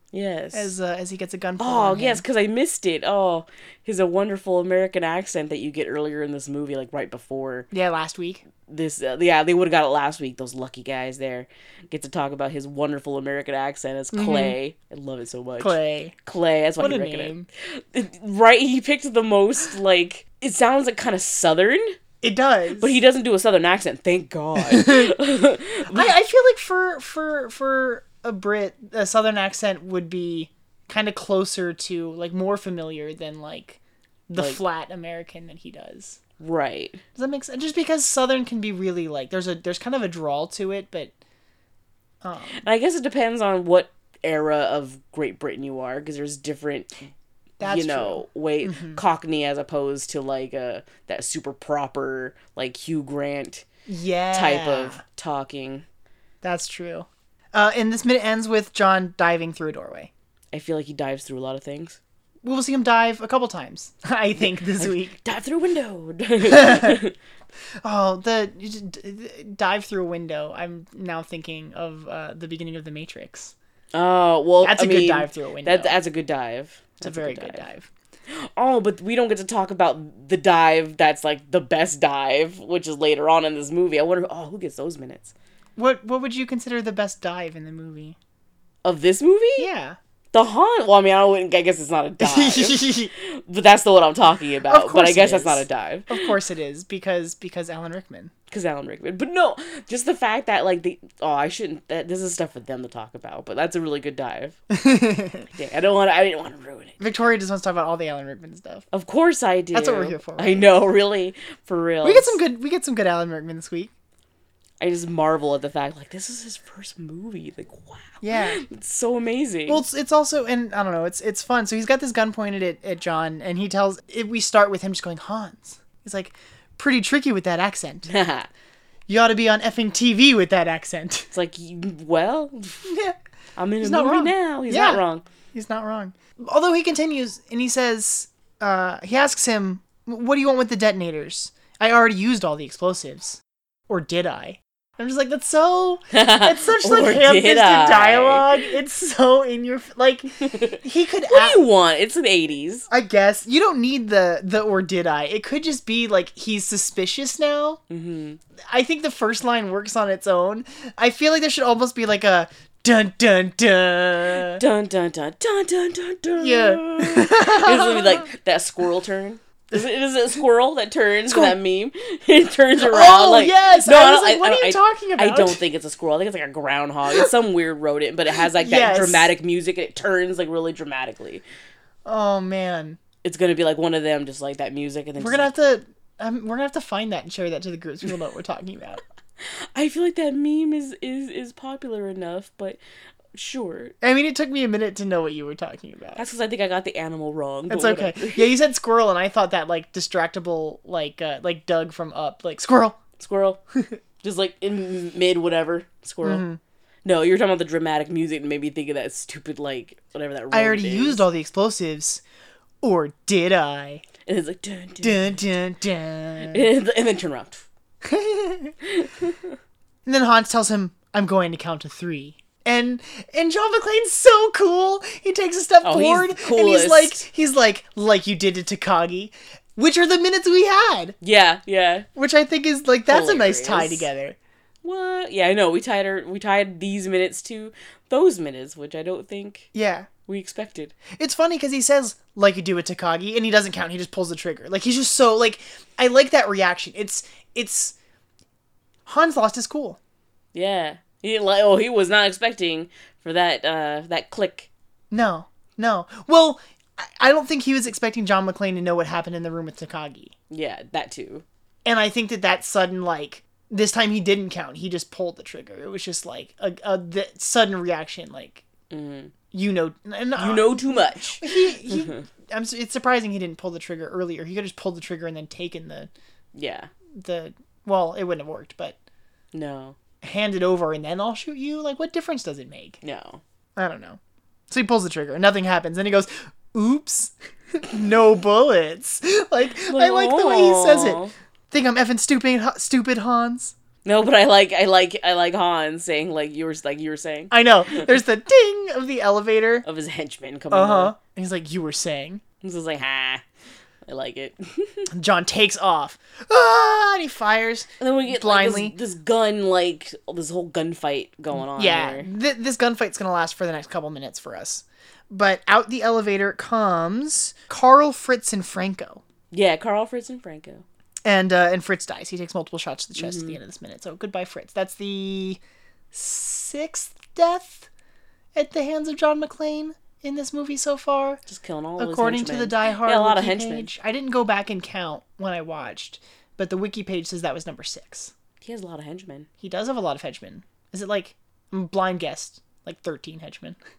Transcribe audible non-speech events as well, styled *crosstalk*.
Yes. as uh, as he gets a gun pulled Oh on him. yes, because I missed it. Oh, his a wonderful American accent that you get earlier in this movie, like right before yeah last week this. Uh, yeah, they would have got it last week. Those lucky guys there get to talk about his wonderful American accent as Clay. I love it so much. Mm-hmm. clay Clay. That's why what he a recognized. name It- Right, he picked the most like. It sounds like kind of southern, it does but he doesn't do a southern accent. *laughs* Thank God. *laughs* I, I feel like for for for a brit a southern accent would be kind of closer to like more familiar than like the Like- flat american that he does right. Does that make sense? Just because Southern can be really like there's a there's kind of a drawl to it, but And I guess it depends on what era of Great Britain you are, because there's different that's you true. Mm-hmm. know, wait, Cockney as opposed to like uh that super proper like Hugh Grant yeah type of talking. That's true. Uh, and this minute ends with John diving through a doorway. I feel like he dives through a lot of things. We will see him dive a couple times, *laughs* I think, *laughs* this week. Dive through a *laughs* window. *laughs* Oh, the you just d- d- dive through a window. I'm now thinking of uh, the beginning of The Matrix. oh well, That's I a good mean, dive through a window. That, that's a good dive. it's a very good, dive. Oh, but we don't get to talk about the dive that's like the best dive, which is later on in this movie. I wonder, oh, who gets those minutes What What would you consider the best dive in the movie? of this movie? *laughs* Yeah, The haunt. Well, I mean, I wouldn't. I guess *laughs* it's not a dive, of but that's the one I'm talking about. But course I it guess that's is. not a dive. course it is because because Alan *laughs* Rickman. because Alan Rickman. But no, just the fact that like the oh, I shouldn't. That this is stuff for them to talk about. But that's a really *laughs* good dive. Dang, I don't want. I didn't want to ruin it. Victoria just wants to talk about all the Alan Rickman stuff. Of course I do. That's what we're here for, I know, really, for real. We get some good we get some good Alan Rickman this week. I just marvel at the fact like this is his first movie. Like wow, Yeah. *laughs* it's so amazing. *laughs* Well, it's, it's also, and I don't know, it's it's fun. So he's got this gun pointed at, at John, and he tells. If we start with him just going Hans, he's like, pretty tricky with that accent. it's You ought to be on effing TV with that accent. *laughs* like you- well, yeah, I'm in a not movie wrong. now. He's Yeah. not wrong. *laughs* he's not wrong. Although he continues, and he says, uh, he asks him, "What do you want with the detonators?" I already used all the explosives, or did I? I'm just like that's *laughs* so It's It's such like ham-fisted dialogue. It's so in your f- *laughs* like he could. What a- do you want? It's an 80s. I guess you don't need the the or did I? It could just be like he's suspicious now. hmm I think the first line works on its own. I feel like there should almost be like a dun dun dun. Dun dun dun dun dun dun dun. Yeah. it's *laughs* gonna be like that squirrel turn. Is it, is it a squirrel that turns in that meme? *laughs* It turns around. oh like, yes! No, I was don't- like, what don't- are you talking about? I don't think it's a squirrel. I think it's like a groundhog. It's some weird rodent, but it has like that Yes. dramatic music and it turns like really dramatically. *laughs* Oh man, It's gonna be like one of them, just like that music, and then we're just gonna have to. Um, we're gonna have to find that and share that to the groups. People know what we're talking about. I feel like that meme is is is popular enough, but sure. *laughs* I mean, it took me a minute to know what you were talking about. That's because I think I got the animal wrong. but That's okay. whatever. Yeah, you said squirrel, and I thought that like distractible, like uh, like Doug from Up, like squirrel. Squirrel, *laughs* just like in mid whatever squirrel. Mm-hmm. No, you were talking about the dramatic music and made me think of that stupid like whatever that. I road already is. used all the explosives, or did I? And it's like dun, Dun dun, *laughs* dun dun. and and then turn around. *laughs* And then Hans tells him, "I'm going to count to three. And and John McClane's so cool. He takes a step Oh, he's forward, the and he's like, coolest. he's like, like you did to Takagi, which are the minutes we had, Yeah, yeah. which I think is like that's a nice tie Hilarious. together. What? Yeah, I know. We tied her. We tied these minutes to those minutes, which I don't think Yeah. we expected. It's funny because he says like you do with Takagi, and he doesn't count. He just pulls the trigger. Like he's just so like I like that reaction. It's it's Hans lost his cool. Yeah. He didn't like. Oh, he was not expecting for that. Uh, that click. No, no. Well, I- I don't think he was expecting John McClane to know what happened in the room with Takagi, Yeah, that too. and I think that that sudden like this time he didn't count. He just pulled the trigger. It was just like a, a the sudden reaction. Like you know, n- n- Mm-hmm. You know too much. *laughs* He, he, I'm. su- It's surprising he didn't pull the trigger earlier. He could have just pulled the trigger and then taken the Yeah. the well, it wouldn't have worked, but No. hand it over and then I'll shoot you? Like what difference does it make? No. I don't know. So he pulls the trigger and nothing happens. Then he goes, Oops, *laughs* no bullets. *laughs* Like I like the way he says Aw. it. Think I'm effing stupid Ha- stupid Hans. No, but I like I like I like Hans saying like you were like you were saying I know. There's the *laughs* ding of the elevator. of his henchmen coming. Uh-huh. over. And he's like, You were saying. This is like ha. I like it. *laughs* and John takes off. Ah and he fires. then we get Blindly. like, this, this gun like this whole gunfight going on. Yeah, here. th- this gunfight's gonna last for the next couple minutes for us. But out the elevator comes Carl, Fritz, and Franco. Yeah, Carl Fritz and Franco. And uh, and Fritz dies. He takes multiple shots to the chest at Mm-hmm. the end of this minute. So goodbye, Fritz. That's the sixth death at the hands of John McClane in this movie so far, Just killing all of his according to the henchmen. Die Hard Yeah, a lot of wiki henchmen. page. I didn't go back and count when I watched, but the wiki page says that was number six. He has a lot of henchmen. He does have a lot of henchmen. Is it like I'm a blind guessed like thirteen henchmen?